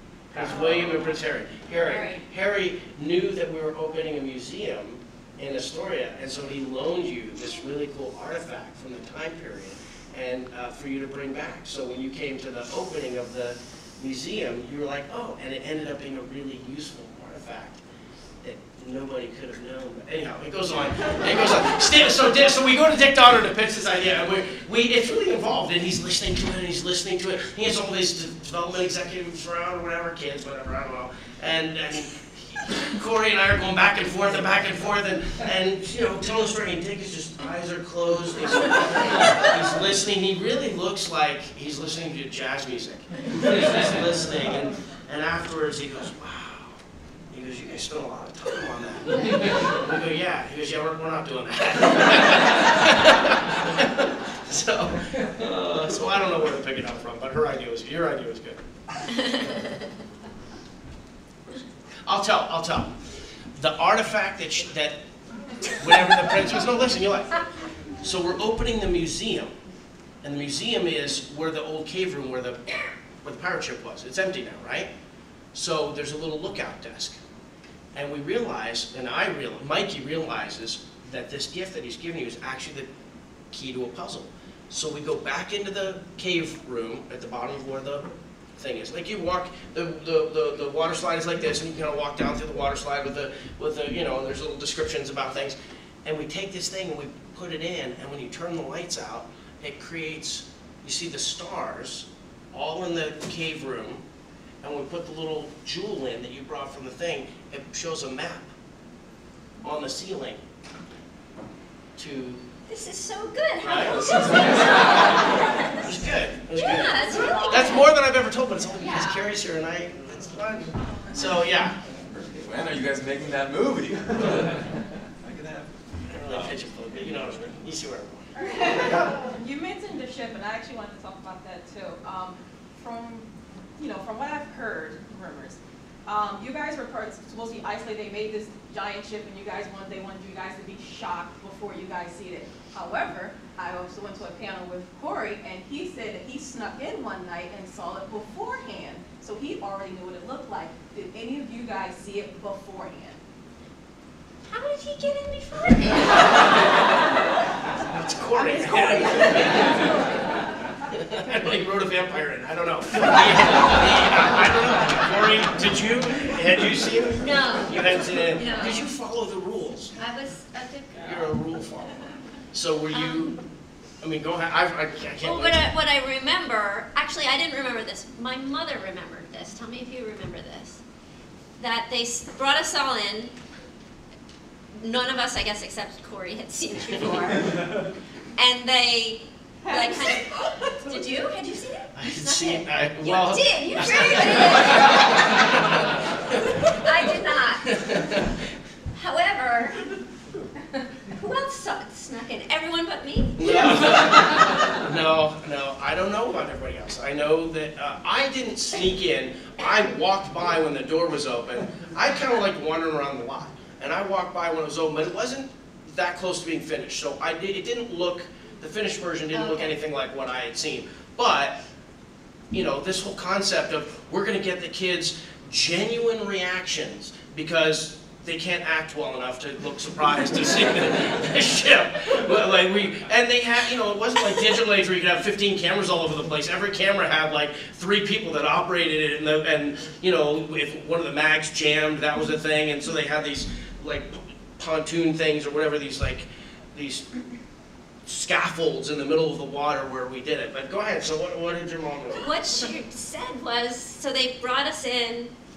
Prince William and Prince Harry. Harry. Harry. Harry knew that we were opening a museum in Astoria, and so he loaned you this really cool artifact from the time period, and, uh, for you to bring back. So when you came to the opening of the museum, you were like, oh, and it ended up being a really useful artifact nobody could have known. But anyhow, it goes on. It goes on. So, so we go to Dick Donner to pitch this idea, we, we, it's really involved, and he's listening to it, and he's listening to it. He has all these development executives around, or whatever, kids, whatever, I don't know. And, and Corey and I are going back and forth and back and forth, and, and you know, telling the story, and Dick is just, eyes are closed, he's, he's listening. He really looks like he's listening to jazz music. He's just listening, and, and afterwards he goes, wow. He goes, you guys spent a lot on that. We go, yeah. He goes, yeah, we're, we're not doing that. so, uh, so I don't know where to pick it up from, but her idea was, your idea was good. I'll tell, I'll tell. The artifact that, sh- that, whatever the prince was, no, listen, you're like, so we're opening the museum, and the museum is where the old cave room, where the, where the pirate ship was. It's empty now, right? So there's a little lookout desk. And we realize, and I real, Mikey realizes that this gift that he's giving you is actually the key to a puzzle. So we go back into the cave room at the bottom of where the thing is. Like you walk, the, the, the, the water slide is like this, and you kind of walk down through the water slide with the, with the, you know, there's little descriptions about things. And we take this thing and we put it in, and when you turn the lights out, it creates, you see the stars all in the cave room, and we put the little jewel in that you brought from the thing, it shows a map on the ceiling to, This is so good. right? How It cool is was good, it was Yeah, good. that's really That's good. more than I've ever told, but it's only because Yeah. Kerri's here and I, it's fun. So, yeah. When are you guys making that movie? Make it happen. I don't really pitch it, but you know what I mean. You see where I'm going. You mentioned the ship, and I actually wanted to talk about that too. Um, from, you know, from what I've heard, rumors, um, you guys were part, supposed to be isolated, they made this giant ship, and you guys wanted, they wanted you guys to be shocked before you guys see it. However, I also went to a panel with Corey, and he said that he snuck in one night and saw it beforehand, so he already knew what it looked like. Did any of you guys see it beforehand? How did he get in before? It's Corey. It's Corey. I don't he wrote a vampire in. I don't know. I don't know. Corey, did you? Had you seen it? No. You hadn't seen it? No. Did you follow the rules? I was a good You're a rule follower. So were you, Um, I mean, go ahead, I, I can't. Well, wait what I, what I remember, actually, I didn't remember this. My mother remembered this. Tell me if you remember this. That they brought us all in. None of us, I guess, except Corey, had seen it before. and they, like, kind of. Did you? Had you seen it? I You had snuck seen, in. I, You well. did. You really did. I did not. However, who else saw, snuck in? Everyone but me. No, no, I don't know about everybody else. I know that uh, I didn't sneak in. I walked by when the door was open. I kind of like wandering around the lot, and I walked by when it was open, but it wasn't that close to being finished. So I did, it didn't look. The finished version didn't look Okay. anything like what I had seen. But you know, this whole concept of we're going to get the kids genuine reactions because they can't act well enough to look surprised to see the, the ship. Well, Like we, and they had, you know, it wasn't like digital age where you could have 15 cameras all over the place. Every camera had like three people that operated it, and, the, and you know, if one of the mags jammed, that was a thing. And so they had these like pontoon things or whatever, these like these scaffolds in the middle of the water where we did it. But go ahead. So what, what did your mom do? What she said was, so they brought us in,